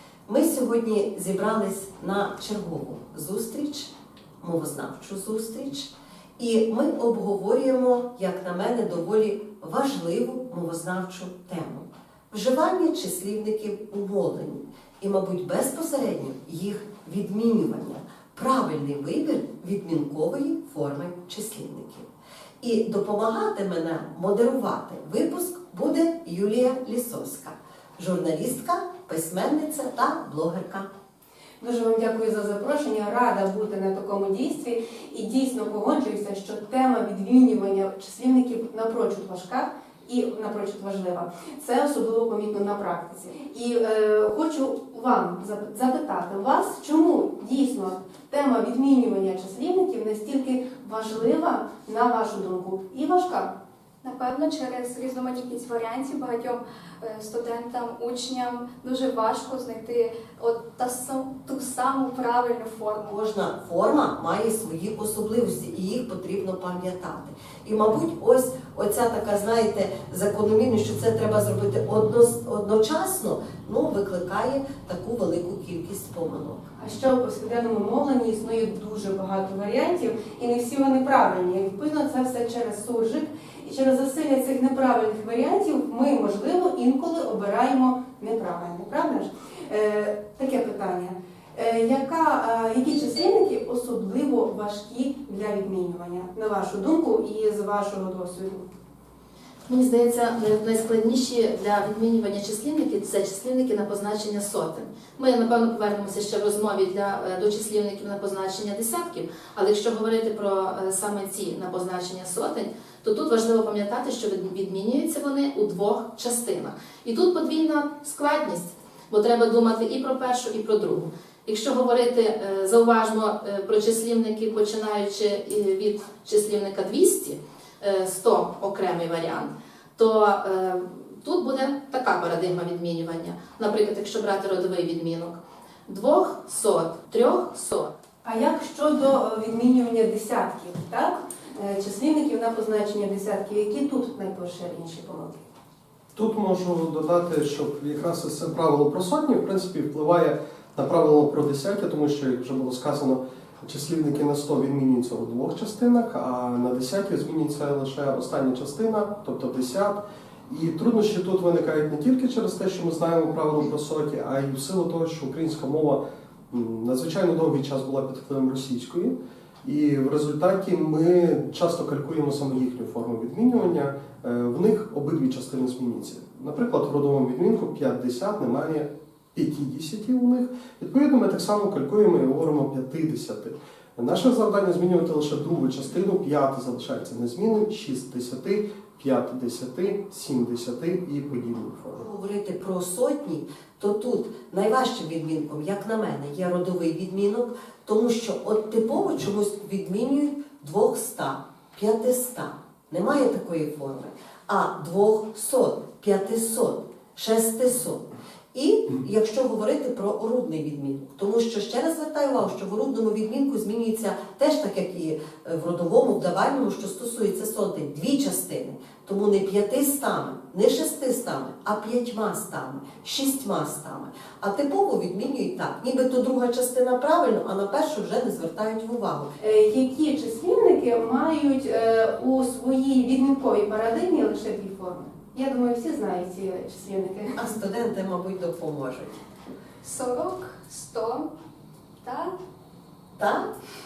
ми сьогодні зібрались на чергову зустріч, мовознавчу зустріч, і ми обговорюємо, як на мене, доволі важливу мовознавчу тему вживання числівників у мовленні і, мабуть, безпосередньо їх відмінювання, правильний вибір відмінкової форми числівників. І допомагати нам модерувати випуск Юлія Лісовська, журналістка, письменниця та блогерка. Дуже вам дякую за запрошення. Рада бути на такому дійстві і дійсно погоджуюся, що тема відмінювання числівників напрочуд важка і напрочуд важлива. Це особливо помітно на практиці. І е, хочу вам запитати вас, чому дійсно тема відмінювання числівників настільки важлива, на вашу думку, і важка. Напевно, через різноманітність варіантів багатьом е, студентам, учням дуже важко знайти от та ту саму правильну форму. Кожна форма має свої особливості, і їх потрібно пам'ятати. І, мабуть, ось оця така, знаєте, закономірність, що це треба зробити одно- одночасно, ну, викликає таку велику кількість помилок. А ще у повсякденному мовленні існує дуже багато варіантів, і не всі вони правильні. Відповідно, це все через суржик. Через засилля цих неправильних варіантів ми, можливо, інколи обираємо неправильне. Правда ж? Е, таке питання. Е, яка, е, які числівники особливо важкі для відмінювання, на вашу думку і з вашого досвіду? Мені здається, найскладніші для відмінювання числівників це числівники на позначення сотень. Ми напевно повернемося ще в розмові для е, до числівників на позначення десятків. Але якщо говорити про е, саме ці на позначення сотень, то тут важливо пам'ятати, що відмінюються вони у двох частинах. І тут подвійна складність, бо треба думати і про першу, і про другу. Якщо говорити, е, зауважмо е, про числівники, починаючи від числівника 200, е, 100 окремий варіант, то е, тут буде така парадигма відмінювання. Наприклад, якщо брати родовий відмінок двох сот, трьох сот. А як щодо е, відмінювання десятків, так? Е, Числівників на позначення десятків, які тут найпоширеніші помилки? Тут можу додати, що якраз ось це правило про сотні, в принципі, впливає на правило про десяті, тому що, як вже було сказано, числівники на 100 відмінюються у двох частинах, а на десяті змінюється лише остання частина, тобто десят. І труднощі тут виникають не тільки через те, що ми знаємо правило про соті, а й в силу того, що українська мова надзвичайно довгий час була під впливом російської. І в результаті ми часто калькуємо саме їхню форму відмінювання. Е, В них обидві частини змінюються. Наприклад, в родовому відмінку 50 немає 50 у них. Відповідно, ми так само калькуємо і говоримо 50. Наше завдання змінювати лише другу частину, п'яте залишається незмінним, 60, 50, 70 і подібні форми. говорити про сотні, то тут найважчим відмінком, як на мене, є родовий відмінок, тому що от типово чомусь відмінюють 200, 500. Немає такої форми. А 200, 500, 600. І якщо говорити про орудний відмінок, тому що ще раз звертаю увагу, що в орудному відмінку змінюється теж так, як і е, в родовому, в давальному, що стосується сотень, дві частини. Тому не п'яти стами, не шести стами, а п'ятьма стами, шістьма стами. А типово відмінюють так, нібито друга частина правильно, а на першу вже не звертають увагу. Е, Які числівники мають е, у своїй відмінковій парадигмі лише дві форми? Я думаю, всі знають ці числівники. А студенти, мабуть, допоможуть. 40, 100 та Та?